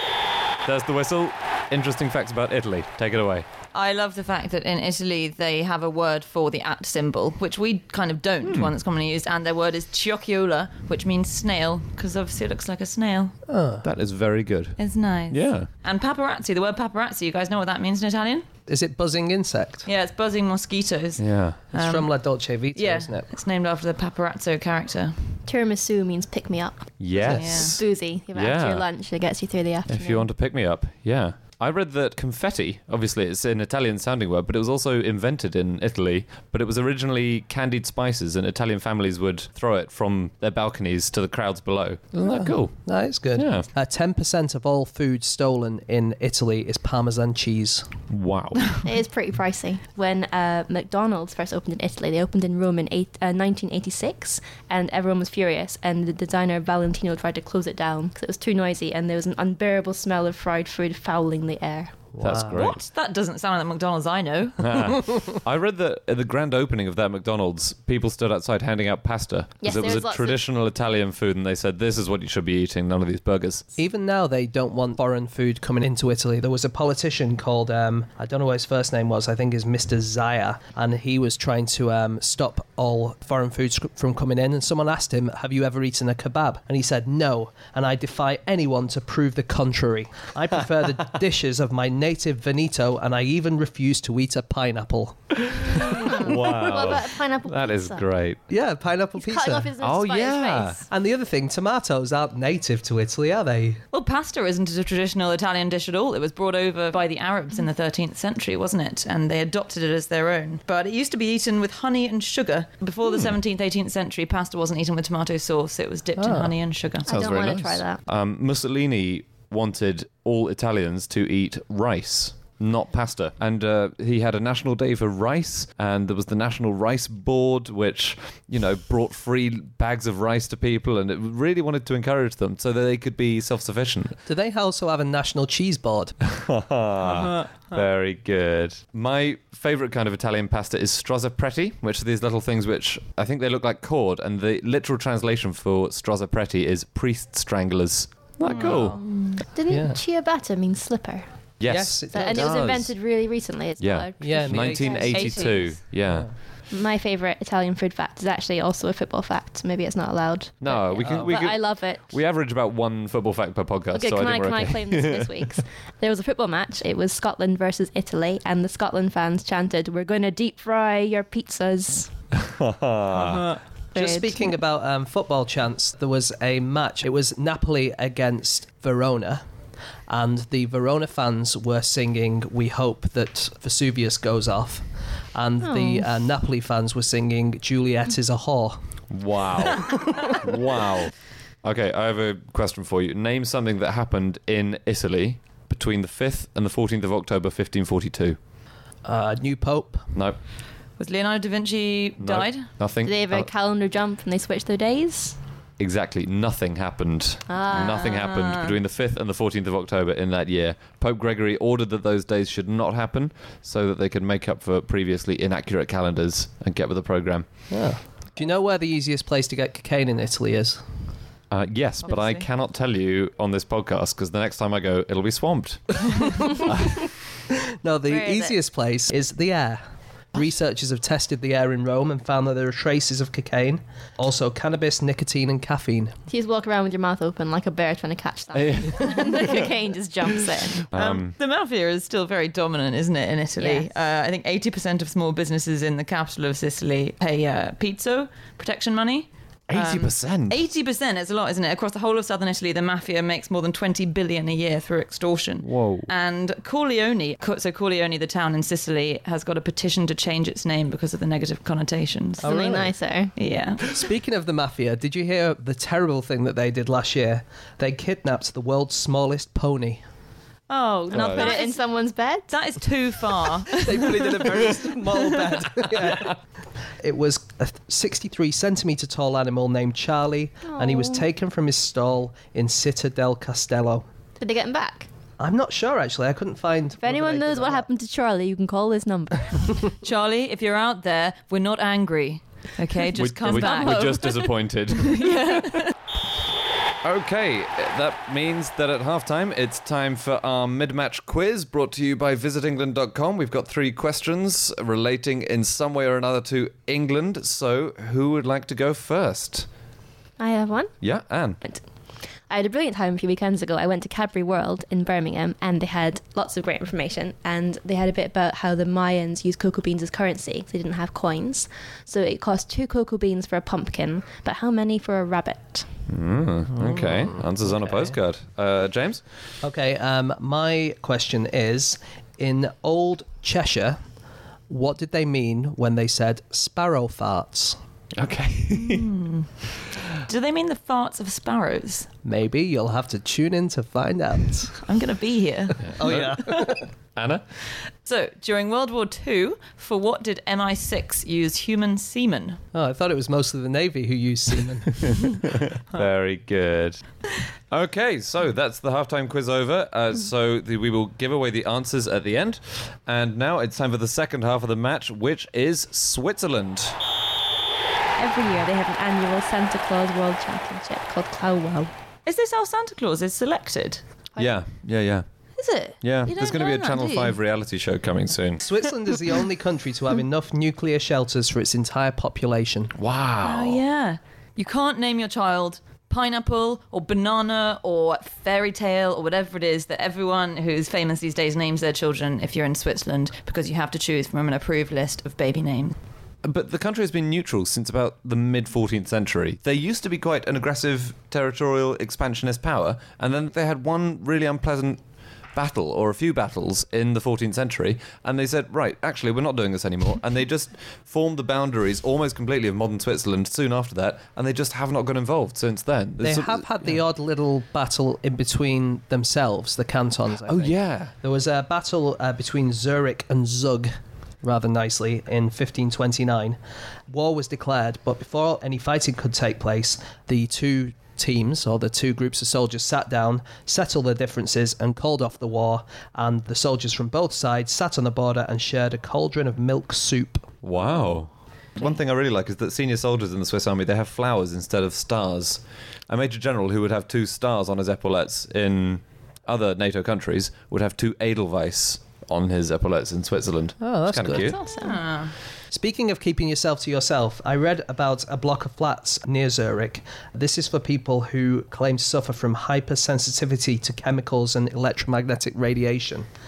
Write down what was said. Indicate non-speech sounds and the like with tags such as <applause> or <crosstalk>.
there's the whistle. Interesting facts about Italy. Take it away. I love the fact that in Italy they have a word for the at symbol, which we kind of don't, one that's commonly used, and their word is chiocciola, which means snail, because obviously it looks like a snail. That is very good. It's nice. Yeah. And paparazzi, the word paparazzi, you guys know what that means in Italian? Is it buzzing insect? Yeah, it's buzzing mosquitoes. Yeah. It's from La Dolce Vita, Yeah, isn't it? it's named after the paparazzo character. Tiramisu means pick me up. Yes. Boozy. You have it after Yeah. your lunch, it gets you through the afternoon. If you want to pick me up, yeah. I read that confetti, obviously it's an Italian sounding word, but it was also invented in Italy. But it was originally candied spices, and Italian families would throw it from their balconies to the crowds below. Isn't that cool? No, it's good. Yeah. Uh, 10% of all food stolen in Italy is Parmesan cheese. Wow. It is pretty pricey. When uh, McDonald's first opened in Italy, they opened in Rome in eight, uh, 1986, and everyone was furious. And the designer Valentino tried to close it down because it was too noisy, and there was an unbearable smell of fried food fouling the air. That's great. What? That doesn't sound like the McDonald's I know. I read that at the grand opening of that McDonald's, people stood outside handing out pasta because Yes, it there was was a lots of- traditional Italian food, and they said, This is what you should be eating, none of these burgers. Even now, they don't want foreign food coming into Italy. There was a politician called, um, I don't know what his first name was, I think is Mr. Zaya, and he was trying to um, stop all foreign foods c- from coming in. And someone asked him, Have you ever eaten a kebab? And he said, No. And I defy anyone to prove the contrary. I prefer <laughs> the dishes of my native Veneto, and I even refuse to eat a pineapple. <laughs> What Wow. about a pineapple that is pizza? great. Yeah, pineapple He's pizza. cutting off his nose Oh, to spite his yeah. face. And the other thing, tomatoes aren't native to Italy, are they? well, pasta isn't a traditional Italian dish at all. It was brought over by the Arabs in the 13th century, wasn't it? And they adopted it as their own. But it used to be eaten with honey and sugar. Before the 17th, 18th century, pasta wasn't eaten with tomato sauce, it was dipped in honey and sugar. I Sounds don't very want nice. to try that. Um, Mussolini wanted all Italians to eat rice. Not pasta. And uh, he had a national day for rice, and there was the National Rice Board, which, you know, brought free bags of rice to people, and it really wanted to encourage them so that they could be self sufficient. Do they also have a national cheese board? Ah, Very good. My favorite kind of Italian pasta is strozzapreti, which are these little things which I think they look like cord, and the literal translation for strozzapreti is priest stranglers. Isn't that cool? Didn't Yeah. ciabatta mean slipper? Yes. it So, and it was does. invented really recently. It's Yeah. not a Yeah, traditional- 1982. 80s. Yeah. Oh. My favorite Italian food fact is actually also a football fact. Maybe it's not allowed. No, we can. We, but can I love it. we average about one football fact per podcast, Okay, so can I I, think can we're I okay. claim this, this week's? There was a football match. It was Scotland versus Italy, and the Scotland fans chanted, "We're going to deep fry your pizzas." Uh-huh. Just Weird. speaking about um, football chants, there was a match. It was Napoli against Verona. And the Verona fans were singing, We hope that Vesuvius goes off. And the Oh. uh, Napoli fans were singing, Juliet is a whore. <laughs> Wow. wow. Okay, I have a question for you. Name something that happened in Italy between the 5th and the 14th of October, 1542. Uh, new Pope. Nope. Was Leonardo da Vinci nope, died? Nothing. Did they have Oh, a calendar jump and they switched their days? exactly. Nothing happened. Ah. Nothing happened between the 5th and the 14th of October in that year. Pope Gregory ordered that those days should not happen so that they could make up for previously inaccurate calendars and get with the program. Yeah. Do you know where the easiest place to get cocaine in Italy is? Uh, yes, but I Obviously. cannot tell you on this podcast because the next time I go, it'll be swamped. No, the Where is it? easiest place is the air. Researchers have tested the air in Rome and found that there are traces of cocaine, also cannabis, nicotine, and caffeine. You just walk around with your mouth open like a bear trying to catch something, and the cocaine just jumps in. Um, the mafia is still very dominant, isn't it, in Italy? Yes. Uh, I think 80% of small businesses in the capital of Sicily pay uh, pizzo protection money. 80%. 80% is a lot, isn't it? Across the whole of southern Italy, the mafia makes more than 20 billion a year through extortion. Whoa. And Corleone, Co- so Corleone, the town in Sicily, has got a petition to change its name because of the negative connotations. Oh, Something really? nicer. Yeah. Speaking of the mafia, did you hear the terrible thing that they did last year? They kidnapped the world's smallest pony. <laughs> Oh, no, Right. Put that it in is- someone's bed. that is too far. <laughs> They put it in a very small bed. Yeah. It was a th- 63 centimeter tall animal named Charlie, and he was Aw. taken from his stall in Citadel Castello. Did they get him back? I'm not sure actually. I couldn't find. If anyone knows what happened to Charlie, you can call this number. <laughs> Charlie, if you're out there, we're not angry. Okay, just we, come we, back. We're just <laughs> disappointed. okay, that means that at halftime it's time for our mid-match quiz brought to you by visitengland.com. We've got three questions relating in some way or another to England. So, who would like to go first? I have one. Yeah, Anne. I had a brilliant time a few weekends ago. I went to Cadbury World in Birmingham and they had lots of great information. And they had a bit about how the Mayans used cocoa beans as currency. They didn't have coins. So it cost two cocoa beans for a pumpkin, but how many for a rabbit? Mm, okay, answers on a okay. postcard. Uh, James? Okay, um, my question is in old Cheshire, what did they mean when they said sparrow farts? <laughs> Okay. Do they mean the farts of sparrows? Maybe you'll have to tune in to find out. I'm going to be here. <laughs> oh, yeah. Anna? So, during World War II, for what did MI6 use human semen? Oh, I thought it was mostly the Navy who used <laughs> semen. Very good. Okay, Hmm. so that's the halftime quiz over. Uh, so the, we will give away the answers at the end. And now it's time for the second half of the match, which is Switzerland. Every year they have an annual Santa Claus World Championship called Clowwow. Is this how Santa Claus is selected? Yeah, yeah, yeah. Is it? Yeah, You there's don't going to be know a that, Channel do you? 5 reality show coming soon. Switzerland is the only country to have enough nuclear shelters for its entire population. Wow. Oh, yeah. You can't name your child pineapple or banana or fairy tale or whatever it is that everyone who's famous these days names their children if you're in Switzerland because you have to choose from an approved list of baby names. But the country has been neutral since about the mid 14th century. They used to be quite an aggressive territorial expansionist power, and then they had one really unpleasant battle or a few battles in the 14th century, and they said, right, actually, we're not doing this anymore. And they just formed the boundaries almost completely of modern Switzerland soon after that, and they just have not got involved since then. They It's sort have of- had the odd little battle in between themselves, the cantons. I Oh, think. yeah. There was a battle uh, between Zurich and Zug, rather nicely, in 1529. War was declared, but before any fighting could take place, the two teams or the two groups of soldiers sat down, settled their differences, and called off the war. And the soldiers from both sides sat on the border and shared a cauldron of milk soup. Wow. One thing I really like is that senior soldiers in the Swiss Army they have flowers instead of stars. A major general who would have two stars on his epaulets in other NATO countries would have two Edelweiss on his epaulets in Switzerland. Oh, that's kind good. of cute. awesome. Ah. Speaking of keeping yourself to yourself, I read about a block of flats near Zurich. This is for people who claim to suffer from hypersensitivity to chemicals and electromagnetic radiation.